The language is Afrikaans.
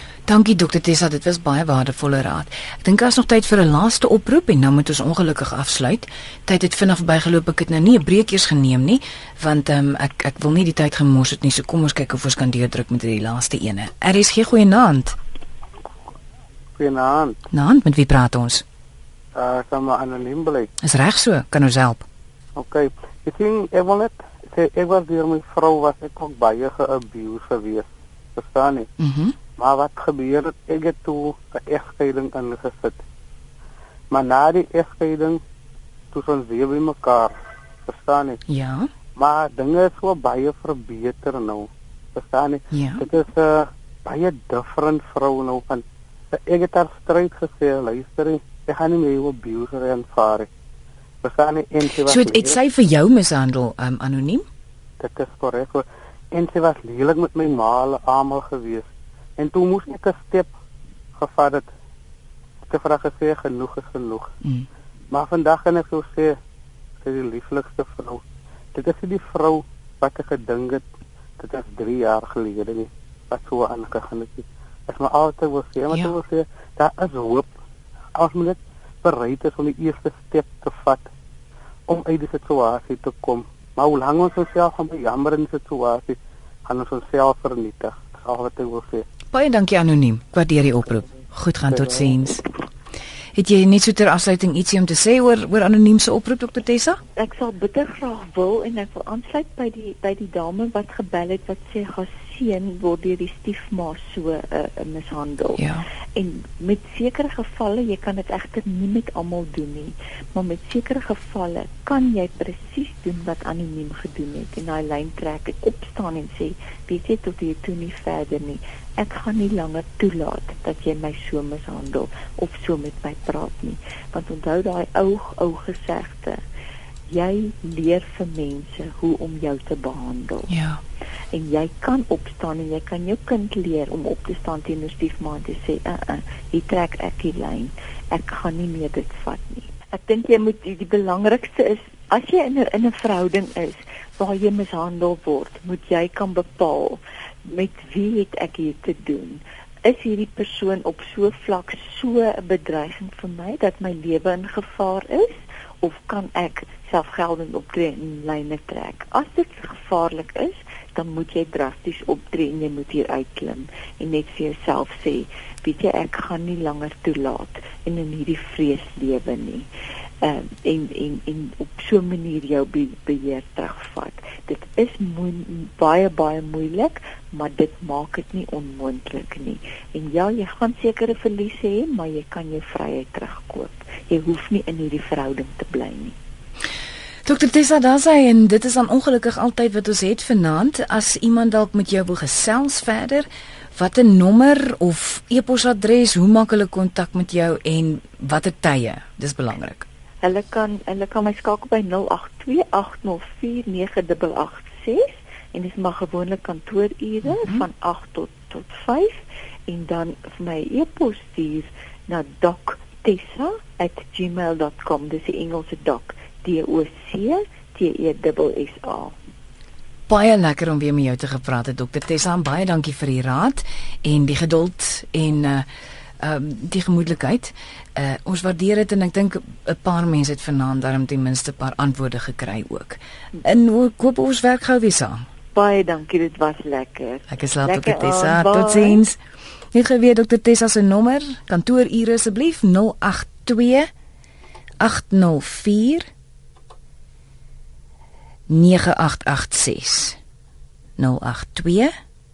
Dankie dokter Tessa, dit was baie waardevolle raad. Ek dink daar's nog tyd vir 'n laaste oproep en dan moet ons ongelukkig afsluit. Tyd het vinnig verbygeloop. Ek het nou nie 'n breekies geneem nie, want ehm um, ek ek wil nie die tyd gemors het nie. So kom ons kyk of ons kan deurdruk met die laaste ene. Er is geen goeie naam. Goeie naam. Naam, met wie praat ons? Uh, kom maar anoniem bly. Is reg so, kan ons help. OK. Ek sien ek wil net sê ek was deur my vrou was ek ook baie geabuse gewees. Verstaan jy? Mhm. Mm Maar wat gebeur het ek het toe 'n egskeiding ingesit. Maar na die egskeiding toe ons weer by mekaar, verstaan jy? Ja. Maar dinge is so baie verbeter nou. Verstaan jy? Ja. Dit is 'n uh, baie different vrou nou van ek het haar stryd gesê, luister, ek gaan nie meer op abuser aanvaar. Verstaan jy? En sy was So dit sê vir jou mishandel um, anoniem? Dit is korrek. En sy was lelik met my ma almal gewees. En toe moes ek 'n stap gevat het. Ek het vir haar gesê genoeg is genoeg. Mm. Maar vandag kan ek sou sê sy is die lieflikste vrou. Dit is die vrou wat ek gedink het dit is 3 jaar gelede nie. Wat so aangegaan het. Ek maar altyd wil sê, maar Ja. wil sê daar is hoop. As mens net bereid is om die eerste stap te vat om uit die situasie te kom. Maar hoe lank ons onsself gaan bejammer in die situasie, gaan ons onsself vernietig. Al wat ek wil sê. Baie dankie anoniem. Waardeer die oproep. Goed gaan totsiens. Het jy net so ter afsluiting ietsie om te sê oor oor anoniem se oproep dokter Tessa? Ek sal bitter graag wil en ek wil aansluit by die by die dame wat gebel het wat sê haar seun word deur die stiefma so 'n uh, uh, mishandel. Ja. En met sekere gevalle, jy kan dit egter nie met almal doen nie, maar met sekere gevalle kan jy presies doen wat anoniem gedoen het en daai lyn trek en opstaan en sê, weet jy tot hier toe nie verder nie. Ek gaan nie langer toelaat dat jy my so mishandel of so met my praat nie. Want onthou daai ou ou gesegde, jy leer vir mense hoe om jou te behandel Ja. en jy kan opstaan en jy kan jou kind leer om op te staan teenoor stiefma en te sê, "Uh, uh, hier trek ek die lyn. Ek gaan nie meer dit vat nie." Ek dink jy moet die, die belangrikste is as jy in 'n in 'n verhouding is waar jy mishandel word, moet jy kan bepaal met wie het ek hier te doen? Is hierdie persoon op so 'n vlak so 'n bedreiging vir my dat my lewe in gevaar is of kan ek selfgeldend optree en lyne trek? As dit gevaarlik is, dan moet jy drasties optree en jy moet hier uitklim en net vir jouself sê, weet jy ek gaan nie langer toelaat en in hierdie vrees lewe nie. Uh, en en en op so 'n manier jou be beheer terugvat. Dit is baie baie moeilik, maar dit maak dit nie onmoontlik nie. En ja, jy gaan sekere verliese hê, maar jy kan jou vryheid terugkoop. Jy hoef nie in hierdie verhouding te bly nie. Dokter Tessa Dasay en dit is dan ongelukkig altyd wat ons het vanaand as iemand dalk met jou wil gesels verder watter nommer of e-posadres hoe maak hulle kontak met jou en watter tye dis belangrik Hulle kan hulle kan my skakel by 0828049886 en dis maar gewone kantoorure mm -hmm. van 8 tot tot 5 en dan vir my e-pos stuur na doctessa@gmail.com dis die Engelse doc D O C T E S S A. Baie lekker om weer met jou te gepraat het Dr Tessa. Baie dankie vir die raad en die geduld en uh ehm um, die gemoedelikheid. Uh ons waardeer dit en ek dink 'n paar mense het vanaand daarom ten minste 'n paar antwoorde gekry ook. En hoe koop ons werk gou weer saam? Baie dankie, dit was lekker. Ek is laat op Tessa. Totsiens. Net geweet Dr Tessa se nommer, kantoorure asseblief 082 804 9886 082